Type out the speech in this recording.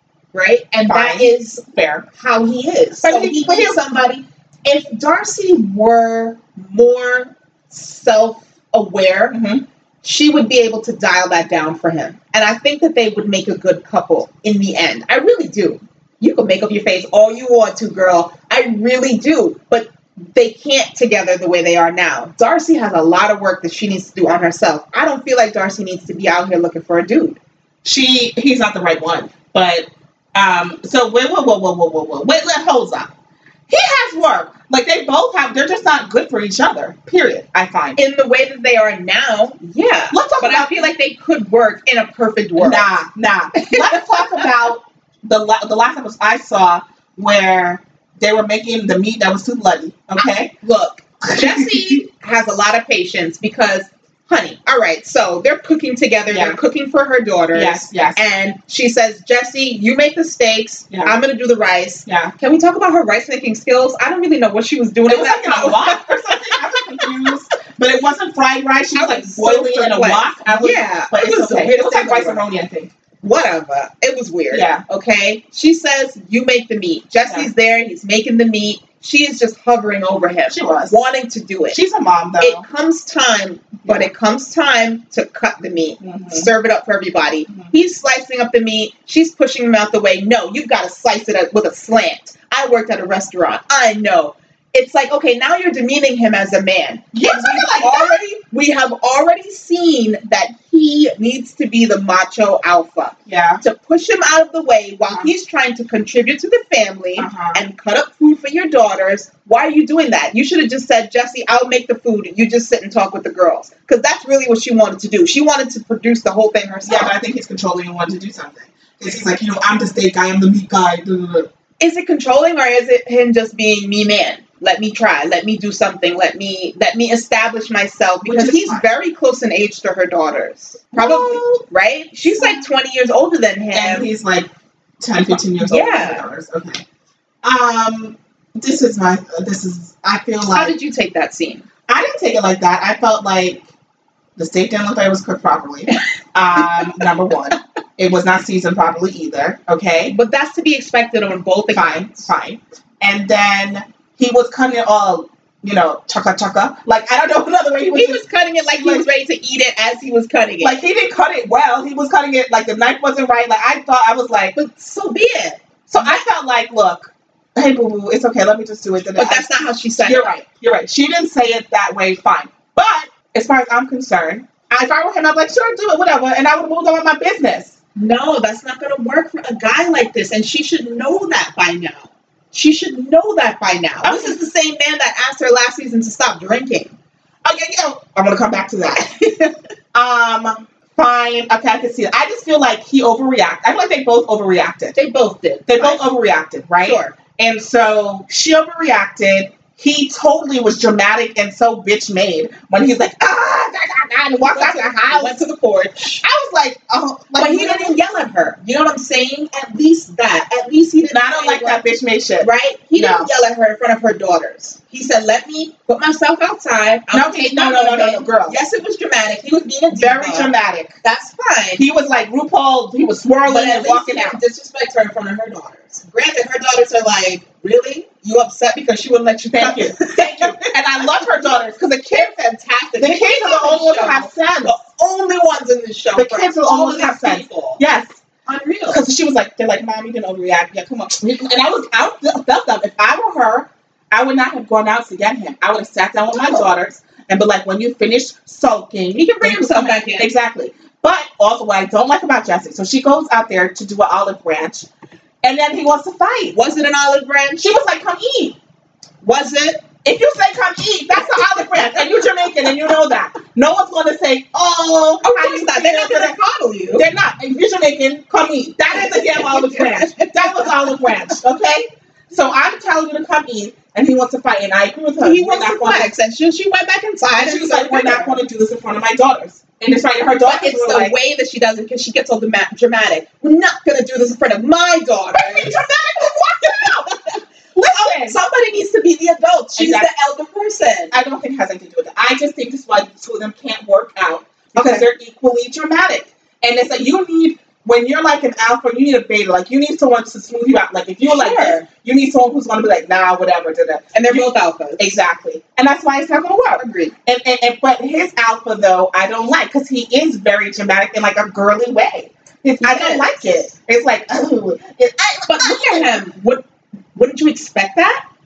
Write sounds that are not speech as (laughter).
right? And that Fine. is fair. how he is. But so he- he but is he- somebody. If Darcy were more self-aware, Mhm. she would be able to dial that down for him. And I think that they would make a good couple in the end. I really do. You can make up your face all you want to, girl. I really do. But they can't together the way they are now. Darcy has a lot of work that she needs to do on herself. I don't feel like Darcy needs to be out here looking for a dude. She he's not the right one. But um so wait, whoa, whoa, whoa, whoa, whoa, whoa. Wait, let holds up. He has work. Like they both have. They're just not good for each other. Period. I find. in the way that they are now, yeah. Let's talk But I about feel like they could work in a perfect world. Nah, nah. Let's talk about the la- the last episode I saw where they were making the meat that was too bloody. Okay. Look, Jesse has a lot of patience because, honey, all right, so they're cooking together. Yeah. They're cooking for her daughters. yes. Yes. And she says, Jesse, you make the steaks. Yeah. I'm going to do the rice. Yeah. Can we talk about her rice making skills? I don't really know what she was doing. It at was that like in a time. wok or something. I was confused. But it wasn't fried rice. She I was like was so boiling it in a perplexed. wok. I was, (laughs) yeah, But it was it's okay. weird. It was like rice whatever. I think. whatever. It was weird. Yeah. Okay. She says, "You make the meat." Jesse's Yeah. there. He's making the meat. She is just hovering over him. She was. wanting to do it. She's a mom though. It comes time, but Yeah. it comes time to cut the meat. Mhm. Serve it up for everybody. Mhm. He's slicing up the meat. She's pushing him out the way. No, you've got to slice it up with a slant. I worked at a restaurant. I know. It's like, okay, now you're demeaning him as a man. You took it And we've like that? already, we have already seen that he needs to be the macho alpha (laughs) Yeah. to push him out of the way while Uh-huh. he's trying to contribute to the family Uh-huh. and cut up food for your daughters. Why are you doing that? You should have just said, Jesse, I'll make the food. You just sit and talk with the girls. Because that's really what she wanted to do. She wanted to produce the whole thing herself. Yeah, but I think he's controlling and wanted to do something. 'Cause he's like, you know, I'm the steak guy, I'm the meat guy. duh, duh, duh. is it controlling or is it him just being me man? Let me try. Let me do something. Let me let me establish myself Which because is he's fine. very close in age to her daughters. Probably, Well, right? She's like 20 years older than him. And he's like 10, 15 years old. Yeah. $100. Okay. Um, this is my, this is, I feel How like, did you take that scene? I didn't take it like that. I felt like the steak didn't look like it was cooked properly. (laughs) Um, number one, it was not seasoned properly either. Okay. But that's to be expected on both Fine, accounts. fine. And then he was cutting it all, you know, chaka chaka. Like, I don't know (laughs) another way He he was. was cutting it like he like- was ready to eat it as he was cutting it. Like he didn't cut it well. He was cutting it like the knife wasn't right. Like I thought I was like but so be it. so I felt like look, hey boo boo, it's okay, let me just do it. But that's not how she said you're it. right. You're right. She didn't say it that way, fine. But as far as I'm concerned, I- if I were him, I'd be like, sure, do it, whatever, and I would have moved on with my business. No, that's not going to work for a guy like this, and she should know that by now. She should know that by now. This is the same man that asked her last season to stop drinking. (laughs) Okay, yeah, I'm gonna come back to that. um, fine, okay, I can see it. I just feel like he overreacted. I feel like they both overreacted. They both did. They both overreacted, right? Sure. And so she overreacted. He totally was dramatic and so bitch made when he's like, ah, da, da, da, and walks out of Went to, the the, went house. to the porch. I was like, oh, like, But he didn't yell at her. You know what I'm saying? At least that. At least he didn't. I don't say, like that bitch made shit. Right? He No. didn't yell at her in front of her daughters. He said, "Let me put myself outside." I'm No, gonna take no, my no, no, no, no, moment." girl. Yes, it was dramatic. He was being a diva. Very dramatic. That's fine. He was like RuPaul. He was swirling But at and least walking he out. didn't disrespect her in front of her daughters. Granted, her daughters are like, "Really? You upset because she wouldn't let you Thank cut you, (laughs) it?" thank you. And I love her daughters because the kids, Fantastic. the kids are the only ones show, that have sense. the only ones in this show. The for kids are the all only of ones these that have people. Yes, Unreal. because she was like, they're like, mom, you didn't overreact. Yeah, come on. And I was, I felt that if I were her, I would not have gone out to get him. I would have sat down with my No. daughters and be like, when you finish sulking, Oh. He can bring himself back in. Exactly. But also, what I don't like about Jesse, so she goes out there to do an olive branch, and then he wants to fight. Was it an olive branch? She was like, come eat. Was it? If you say come eat, that's an olive branch, and you're Jamaican, and you know that. No one's going to say, oh, Of how course you not. They're feel not for that?" gonna coddle you. They're not. If you're Jamaican, come eat. That is a damn olive branch. That was olive branch, okay? So I'm telling you to come eat, and he wants to fight, and I agree with her. he We're wants not to gonna- flex, and she, she went back inside. And she was like, we're not going to do this in front of my daughters. And it's right, her But daughters it's were the like, way that she does it because she gets all dema- dramatic. We're not gonna do this in front of my daughter. Oh, "Be dramatic and walk out." (laughs) Listen, Somebody needs to be the adult. She's Exactly. the elder person. I don't think it has anything to do with it. I just think this is why the two of them can't work out because Okay. they're equally dramatic. And it's like you need when you're like an alpha, you need a beta. Like you need someone to smooth you out. Like if you're like Sure. this, you need someone who's gonna be like, nah, whatever, da da. and they're both alphas. Exactly. And that's why it's not going to work. Agreed. And, and, and but his alpha though I don't like because he is very dramatic in like a girly way. It's- I don't Yes. like it. It's like (laughs) oh, it, I, But look at him. Would, wouldn't you expect that?